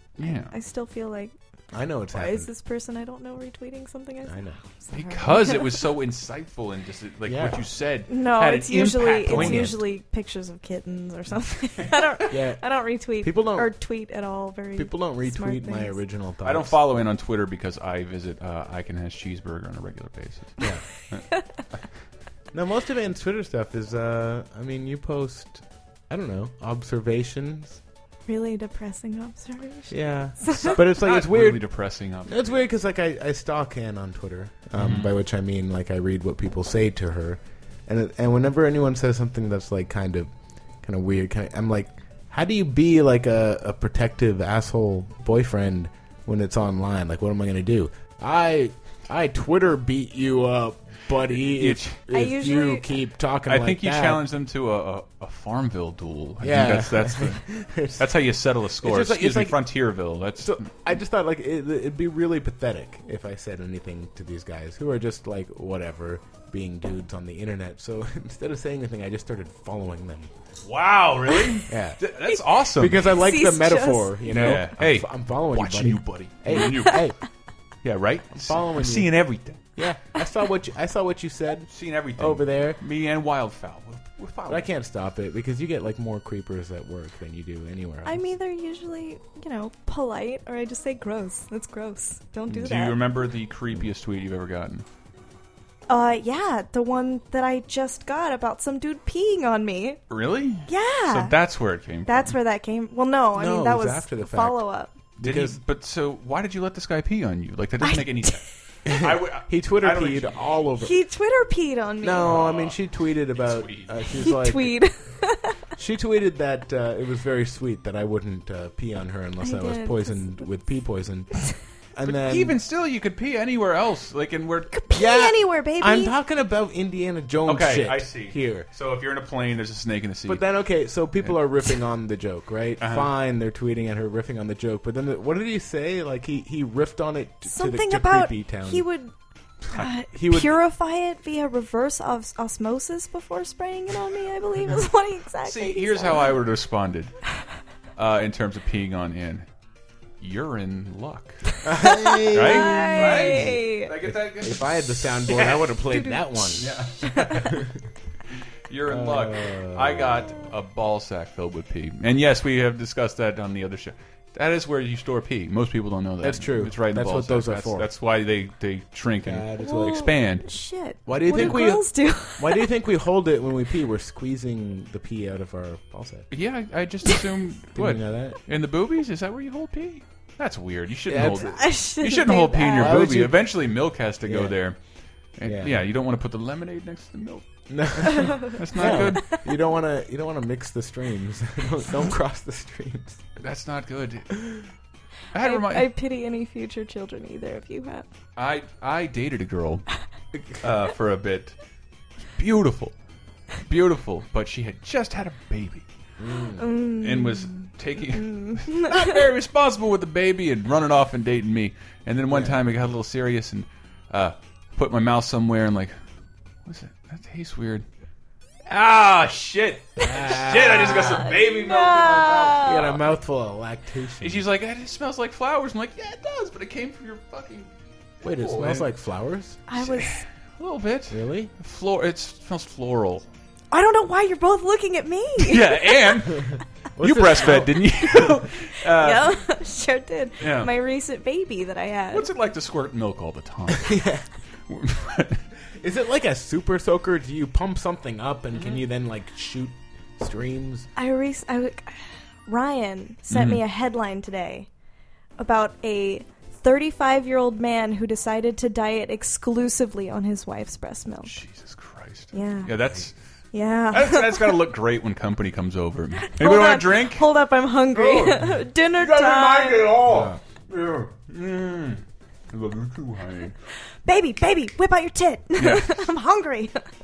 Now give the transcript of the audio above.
Yeah. I still feel like I know it's Why is happening. this person I don't know retweeting something I I said? know. because it was so insightful and just like Yeah. what you said. No, had it's an usually impact it's on me. usually pictures of kittens or something. I don't Yeah. I don't retweet People don't- or tweet at all. Very People don't smart retweet my things. original thoughts. I don't follow in on Twitter because I visit uh, Icon Has Cheeseburger on a regular basis. Yeah. no, most of Anne's Twitter stuff is. uh I mean, you post. I don't know observations. Really depressing observation. Yeah, but it's like Not it's weird. Really depressing. Up. It's weird because like I, I stalk Anne on Twitter, um, by which I mean like I read what people say to her, and it- and whenever anyone says something that's like kind of kind of weird, kind of, I'm like, how do you be like a, a protective asshole boyfriend when it's online? Like, what am I gonna do? I I Twitter beat you up, buddy. If, I if usually- you keep talking, I like think you that. challenged them to a, a, a Farmville duel. I Yeah. think that's that's the, that's how you settle a score. It's just like- Excuse it's me, like- Frontierville. That's So I just thought like it, it'd be really pathetic if I said anything to these guys who are just like whatever being dudes on the internet. So instead of saying anything, I just started following them. wow, really? Yeah, Th- that's awesome. because I like the Cease metaphor. just- You know, Yeah. I'm, Hey, f- I'm following watching you, you, buddy. buddy. Hey, You- hey, yeah, right. I'm following you. seeing everything. yeah. I saw what you, I saw what you said, Seeing everything Over there. Me and Wildfowl. We're, we're following. but I can't stop it because you get like more creepers at work than you do anywhere. Else. I'm either usually you know polite or I just say gross. That's gross. Don't do, Do that. you remember the creepiest tweet you've ever gotten? Uh, yeah, the one that I just got about some dude peeing on me. Really? Yeah. So that's where it came. That's where that came. Well, no, I No, mean it that was was, after the fact. follow up. from. Did he, because- but so why did you let this guy pee on you? Like that doesn't I make any sense. I w- he Twitter I don't think peed all over. He Twitter peed on me. no, I mean she tweeted about. Tweet. Uh, she's he like, tweed. She tweeted that uh, it was very sweet that I wouldn't uh, pee on her unless I, I was did, poisoned with pee poison. And then Even still, you could pee anywhere else. Like, and we're pee anywhere, baby. I'm talking about Indiana Jones okay. shit. I see. here. So if you're in a plane, there's a snake in the sea. But then okay, so people are riffing on the joke, right? Uh-huh. Fine, they're tweeting at her riffing on the joke, but then the, what did he say? Like he he riffed on it t- Something to the to about creepy town. he would uh, He would- purify it via reverse os- osmosis before spraying it on me. I believe is what he exactly. see, he here's said. how I would have responded uh, in terms of peeing on in. You're in luck, right? Right? I get that. if I had the soundboard, I would have played that one. You're in luck. I got a ball sack filled with pee. And yes, we have discussed that on the other show. That is where you store pee. Most people don't know that. That's true. It's right in the That's ball what sack. those are that's, for. That's why they, they shrink That and is what- expand. Shit. Why do you What think do we- girls do? Why do you think we hold it when we pee? We're squeezing the pee out of our ball sack. Yeah, I, I just assumed. Didn't what? you know that? In the boobies? Is that where you hold pee? That's weird. You shouldn't Yeah, hold it's- it. I You shouldn't shouldn't hold do pee in your that. Why would boobie. you- Eventually, milk has to go Yeah. there. And yeah. Yeah. you don't want to put the lemonade next to the milk. No. That's not No. good. You don't want to. You don't want to mix the streams. don't, don't cross the streams. That's not good. I had I, remind- I pity any future children either if you have. I I dated a girl uh, for a bit. Beautiful, beautiful, but she had just had a baby and was taking not very responsible with the baby and running off and dating me. And then one time it got a little serious and uh, put my mouth somewhere and like, what's it? That tastes weird. Ah shit! shit! I just got some baby milk. in my mouth. You got a mouthful of lactation. And she's like, "It smells like flowers." I'm like, "Yeah, it does, but it came from your fucking." Wait, it Oh, smells man. like flowers. I was. A little bit. Really? Flor. It smells floral. I don't know why you're both looking at me. Yeah, and you the- breastfed, didn't you? yeah, sure did. Yeah. My recent baby that I had. What's it like to squirt milk all the time? Is it like a super soaker? Do you pump something up and can you then like shoot streams? I re- I w- Ryan sent me a headline today about a 35 year old man who decided to diet exclusively on his wife's breast milk. Jesus Christ. Yeah. Yeah, that's Yeah. that's, that's got to look great when company comes over. Anybody Hold want up. a drink? Oh. Hold up, I'm hungry. Dinner time. all. Yeah. Mm. I love you too, honey. Baby, baby, whip out your tit. Yeah. I'm hungry.